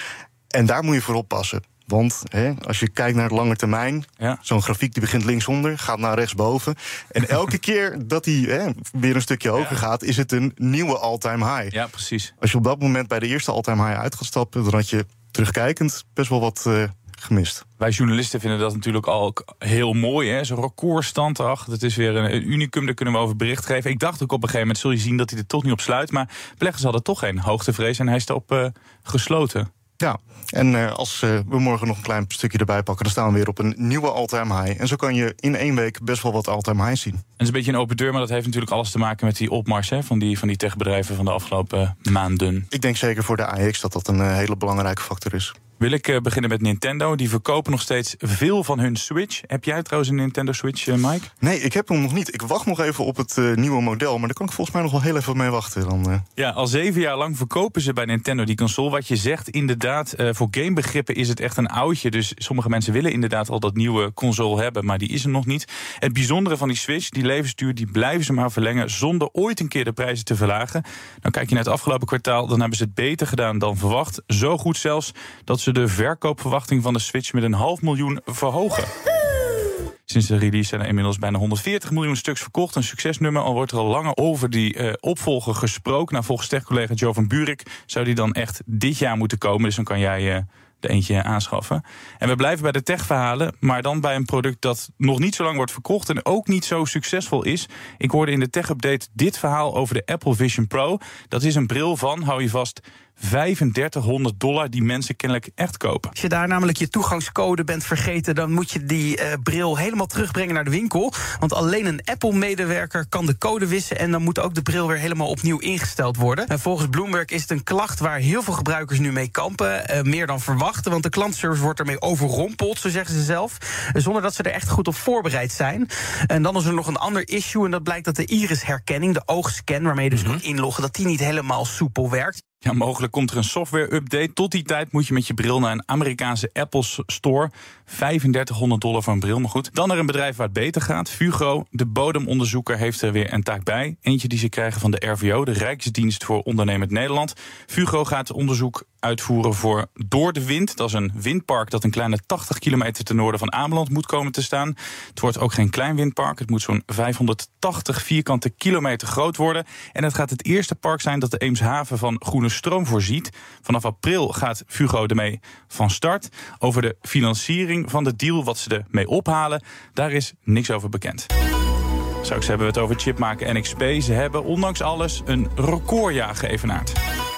En daar moet je voor oppassen. Want hè, als je kijkt naar het lange termijn, zo'n grafiek die begint linksonder, gaat naar rechtsboven. En elke keer dat die hè, weer een stukje hoger gaat, is het een nieuwe all-time high. Ja, precies. Als je op dat moment bij de eerste all-time high uit gaat stappen, dan had je terugkijkend best wel wat. Uh, gemist. Wij journalisten vinden dat natuurlijk al heel mooi. Zo'n recordstand, ach, dat is weer een, unicum, daar kunnen we over bericht geven. Ik dacht ook op een gegeven moment, zul je zien dat hij er toch niet op sluit. Maar beleggers hadden toch geen hoogtevrees en hij is erop uh, gesloten. Ja, en uh, als uh, we morgen nog een klein stukje erbij pakken, dan staan we weer op een nieuwe all-time high. En zo kan je in één week best wel wat all-time highs zien. En het is een beetje een open deur, maar dat heeft natuurlijk alles te maken met die opmars hè, van, die, van die techbedrijven van de afgelopen maanden. Ik denk zeker voor de AX dat dat een uh, hele belangrijke factor is. Wil ik uh, beginnen met Nintendo. Die verkopen nog steeds veel van hun Switch. Heb jij trouwens een Nintendo Switch, uh, Mike? Nee, ik heb hem nog niet. Ik wacht nog even op het uh, nieuwe model. Maar daar kan ik volgens mij nog wel heel even mee wachten. Dan, Ja, al zeven jaar lang verkopen ze bij Nintendo die console. Wat je zegt, inderdaad, voor gamebegrippen is het echt een oudje. Dus sommige mensen willen inderdaad al dat nieuwe console hebben. Maar die is er nog niet. Het bijzondere van die Switch, die levensduur, die blijven ze maar verlengen. Zonder ooit een keer de prijzen te verlagen. Nou, kijk je naar het afgelopen kwartaal, dan hebben ze het beter gedaan dan verwacht. Zo goed zelfs dat ze de verkoop verwachting van de Switch met een half miljoen verhogen. Sinds de release zijn er inmiddels bijna 140 miljoen stuks verkocht. Een succesnummer, al wordt er al langer over die uh, opvolger gesproken. Nou, volgens techcollega Joe van Burik zou die dan echt dit jaar moeten komen. Dus dan kan jij... Uh, de eentje aanschaffen. En we blijven bij de techverhalen, maar dan bij een product dat nog niet zo lang wordt verkocht en ook niet zo succesvol is. Ik hoorde in de tech-update dit verhaal over de Apple Vision Pro. Dat is een bril van, hou je vast, 3500 dollar die mensen kennelijk echt kopen. Als je daar namelijk je toegangscode bent vergeten, dan moet je die uh, bril helemaal terugbrengen naar de winkel. Want alleen een Apple-medewerker kan de code wissen en dan moet ook de bril weer helemaal opnieuw ingesteld worden. En volgens Bloomberg is het een klacht waar heel veel gebruikers nu mee kampen. Uh, meer dan verwachten, want de klantservice wordt ermee overrompeld, zo zeggen ze zelf. Zonder dat ze er echt goed op voorbereid zijn. En dan is er nog een ander issue en dat blijkt dat de iris-herkenning, de oogscan waarmee je dus mm inloggen, dat die niet helemaal soepel werkt. Ja, mogelijk komt er een software-update. Tot die tijd moet je met je bril naar een Amerikaanse Apple Store. 3500 dollar voor een bril, maar goed. Dan naar een bedrijf waar het beter gaat. Fugro, de bodemonderzoeker, heeft er weer een taak bij. Eentje die ze krijgen van de RVO, de Rijksdienst voor Ondernemend Nederland. Fugro gaat onderzoek uitvoeren voor Door de Wind. Dat is een windpark dat een kleine 80 kilometer ten noorden van Ameland moet komen te staan. Het wordt ook geen klein windpark. Het moet zo'n 580 vierkante kilometer groot worden. En het gaat het eerste park zijn dat de Eemshaven van groene stroom voorziet. Vanaf april gaat Fugro ermee van start. Over de financiering van de deal, wat ze ermee ophalen, daar is niks over bekend. Straks hebben we het over chipmaken en XP. Ze hebben ondanks alles een recordjaar geëvenaard.